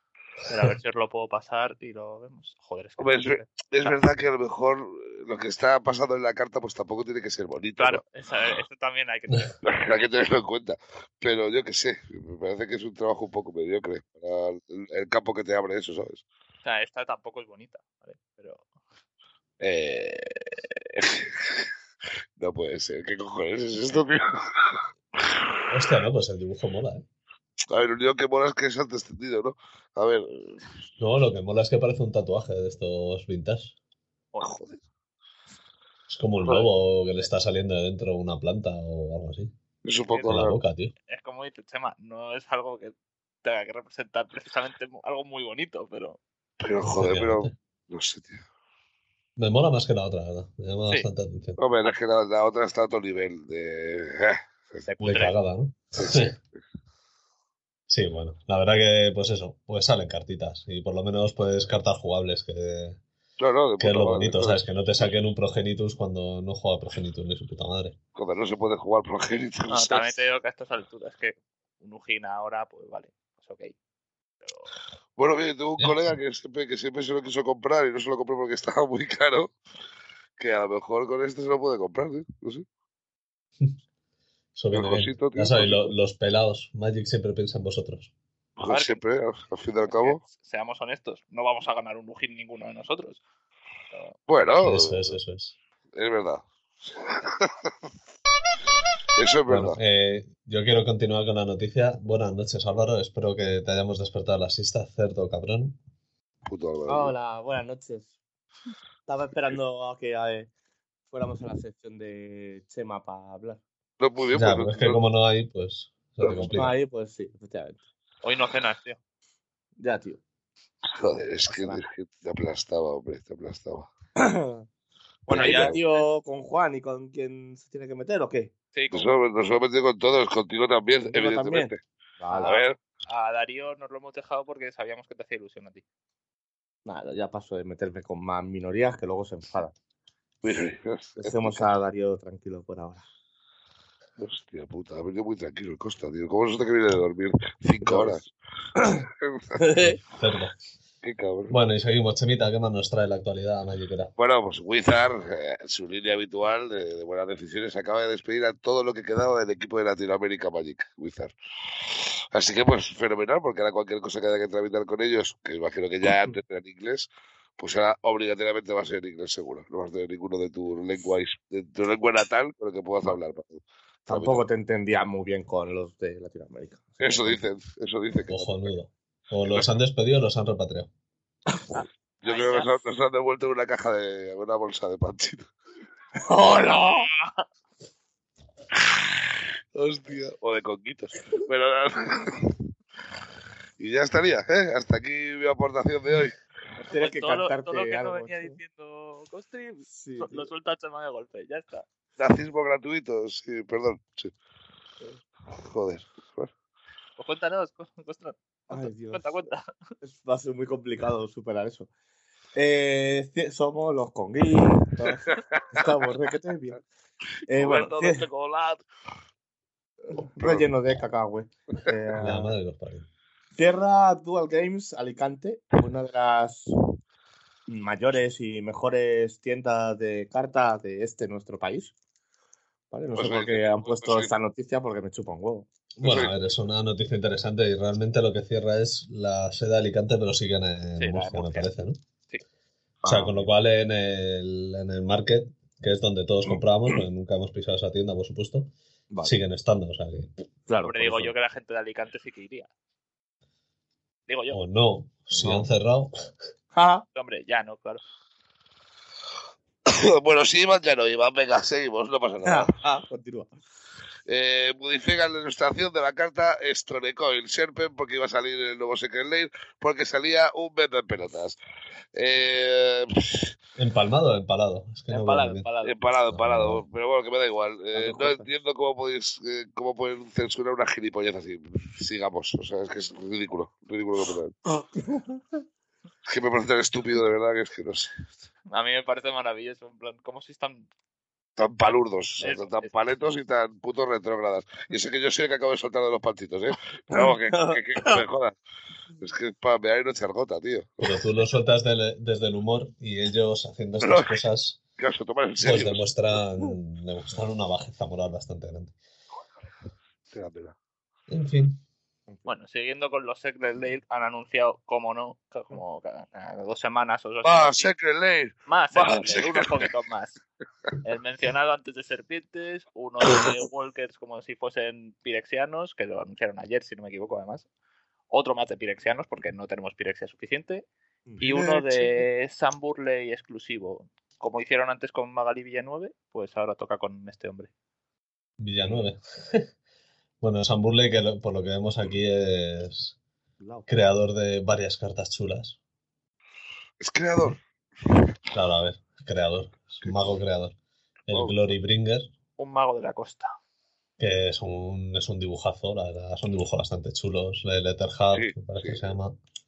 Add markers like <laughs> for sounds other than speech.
Pero a ver si os lo puedo pasar y lo vemos. Joder, es que... Hombre, Es verdad que a lo mejor lo que está pasando en la carta, pues tampoco tiene que ser bonito. ¿no? Claro, esa- eso también hay que tener. Hay que tenerlo en cuenta. Pero yo qué sé, me parece que es un trabajo un poco mediocre para el, el campo que te abre eso, ¿sabes? O sea, esta tampoco es bonita, ¿vale? Pero Eh, <laughs> No puede ser, ¿qué cojones es esto, tío? Hostia, no, pues el dibujo mola, ¿eh? A ver, lo único que mola es que es antes tendido, ¿no? A ver, No, lo que mola es que parece un tatuaje de estos vintage. joder, joder. Es como un Joder. lobo que le está saliendo de dentro de una planta o algo así. Es un poco Con la raro. boca, tío. es como dice Chema, no es algo que tenga que representar precisamente mu- algo muy bonito, pero Pero joder, pero Efectivamente. no sé, tío. Me mola más que la otra, la verdad. Me llama Sí. bastante la atención. Hombre, es que la, la otra está a otro nivel de. eh, de De cutre. cagada, ¿no? Sí, <laughs> Sí, bueno. La verdad que, pues eso, pues salen cartitas. Y por lo menos puedes cartas jugables, que, No, no, de que puta es lo madre, bonito, joder. ¿sabes? Que no te saquen un progenitus cuando no juega progenitus ni su puta madre. Cuando no se puede jugar progenitor. No, también te digo que a estas alturas que un Ujin ahora, pues vale, pues ok. Bueno, mire, tengo un Ya. colega que siempre, que siempre se lo quiso comprar y no se lo compró porque estaba muy caro. Que a lo mejor con este se lo puede comprar, ¿eh? No sé. Eso viene Un bien. cosito, tío, Ya un sabéis, lo- los pelados. Magic siempre piensa en vosotros. A ver, siempre, al, al fin y al es que, cabo. seamos honestos, no vamos a ganar un Ujin ninguno de nosotros. Bueno, Eso es, eso es. Oh. es verdad. <laughs> Eso es Bueno, verdad. eh, yo quiero continuar con la noticia. Buenas noches, Álvaro. Espero que te hayamos despertado a la siesta, cerdo cabrón. Puto Álvaro. Hola, buenas noches. <laughs> Estaba esperando a que eh, fuéramos a la sección de Chema para hablar. No, muy bien, Ya, pues, pero es que no- como no hay, pues se te No, complica. Ahí, pues sí, efectivamente. Hoy no cenas, tío. Ya, tío. joder, es que, es que te aplastaba, hombre, te aplastaba. Bueno, Sí, ya, ya. tío con Juan y con quien se tiene que meter o qué? sí, Nos como hemos, nos hemos metido con todos, contigo también, Contigo evidentemente. Vale. A ver, a Darío nos lo hemos dejado porque sabíamos que te hacía ilusión a ti. Nada, ya paso de meterme con más minorías que luego se enfadan. mira, Dejemos a Darío tranquilo por ahora. Hostia puta, ha venido muy tranquilo el Costa, tío. ¿Cómo es esto que viene de dormir? Cinco Ya horas. <laughs> Cerdo. Qué cabrón. Bueno, y seguimos, Chemita, ¿qué más nos trae la actualidad magicera? Bueno, pues Wizard, eh, en su línea habitual de, de buenas decisiones, acaba de despedir a todo lo que quedaba del equipo de Latinoamérica Magic, Wizard. Así que, pues, fenomenal, porque ahora cualquier cosa que haya que tramitar con ellos, que imagino que ya antes era en inglés, pues ahora obligatoriamente va a ser en inglés seguro. No vas a tener ninguno de tu lengua, is- de tu lengua natal con el que puedas hablar. para Tampoco te entendía muy bien con los de <laughs> Latinoamérica. tramitar. Eso dicen, eso dicen. que- Cojonudo. O los han despedido o los han repatriado. Yo Ahí creo que ya. nos han, nos han devuelto una caja de una bolsa de panchito. ¡Hola! Hostia. O de conguitos. Pero nada. <laughs> Y ya estaría, ¿eh? Hasta aquí mi aportación de hoy. Tienes que Pues todo, lo- todo cantarte lo que algo. no venía tío. diciendo Costri, Sí, lo- tío. lo suelta Chema de golpe, ya está. Nazismo gratuito, sí, perdón. sí. Joder. Pues cuéntanos, Costri, Ay, Dios. cuenta, cuenta. Es- Va a ser muy complicado superar eso. Eh, ci- somos los conguis. <laughs> Estamos requete bien. Eh, bueno, Cubierto de cien- chocolate. <laughs> relleno de <laughs> cacahue. Eh, Ah. La madre que los parió. Cierra Dual Games Alicante, una de las mayores y mejores tiendas de cartas de este nuestro país. Vale, no Pues sé por sí, qué han puesto pues sí. esta noticia porque me chupa un huevo. <laughs> Bueno, a ver, es una noticia interesante y realmente lo que cierra es la sede de Alicante, pero siguen en Sí, la de Murcia, me Murcia. parece, ¿no? Sí. Ah. O sea, con lo cual en el, en el market, que es donde Mm. todos comprábamos, porque nunca hemos pisado esa tienda, por supuesto, Vale, siguen estando, o sea que. claro. Hombre, por digo eso. yo que la gente de Alicante sí que iría. Digo yo. O no, si No. han cerrado. Ja, Hombre, ya no, claro. <laughs> bueno, sí, Iván ya no, Iván, venga, seguimos, no pasa ja, nada. ja, <laughs> continúa. Eh, modifican la ilustración de la carta Stronecoil Serpent porque iba a salir en el nuevo Secret Lane porque salía un metro en pelotas. Eh, Empalmado o empalado. Es que no veo Empalado, muy bien. empalado. Empalado, No, empalado. no. Eh, Pero bueno, que me da igual. Eh, Tanto no cortas. entiendo cómo podéis, eh, cómo pueden censurar una gilipollez así. Sigamos. O sea, es que es ridículo. Ridículo completamente. Es que me parece tan estúpido, de verdad, que es que no sé. pues, A mí me parece maravilloso. En plan, ¿cómo si están Tan palurdos, o sea, Es- tan es- paletos y tan putos retrógradas. Y eso que yo soy el que acabo de soltar de los patitos, <laughs> ¿eh? Pero vamos, que, que, que, que me jodas. Es que es para me no chargota, tío. Pero tú lo sueltas del- desde el humor y ellos <laughs> haciendo estas No. cosas Que os lo toman en pues serio. demuestran, demuestran una bajeza moral bastante grande. Te da pena. En fin. Bueno, siguiendo con los Secret Lair, han anunciado, como no, que como cada, cada dos semanas o dos Ah, semanas, Secret Lane. más va, Secret Lair, Secret unos poquitos más. El mencionado antes de serpientes, uno <coughs> de Walkers como si fuesen pirexianos, que lo anunciaron ayer, si no me equivoco, además. Otro más de pirexianos, porque no tenemos pirexia suficiente. Y uno de Sam Burley exclusivo. Como hicieron antes con Magali Villanueve, pues ahora toca con este hombre. Villanueva. <laughs> bueno, Sam Burley, que lo- por lo que vemos aquí es Lao. creador de varias cartas chulas. Es creador. Claro, a ver, creador, es un mago creador. El Oh. Glory Bringer, Un mago de la costa. que es un, es un dibujazo, la verdad, es un dibujo bastante chulo. Es el Letterhead, Sí, me parece sí. que se llama.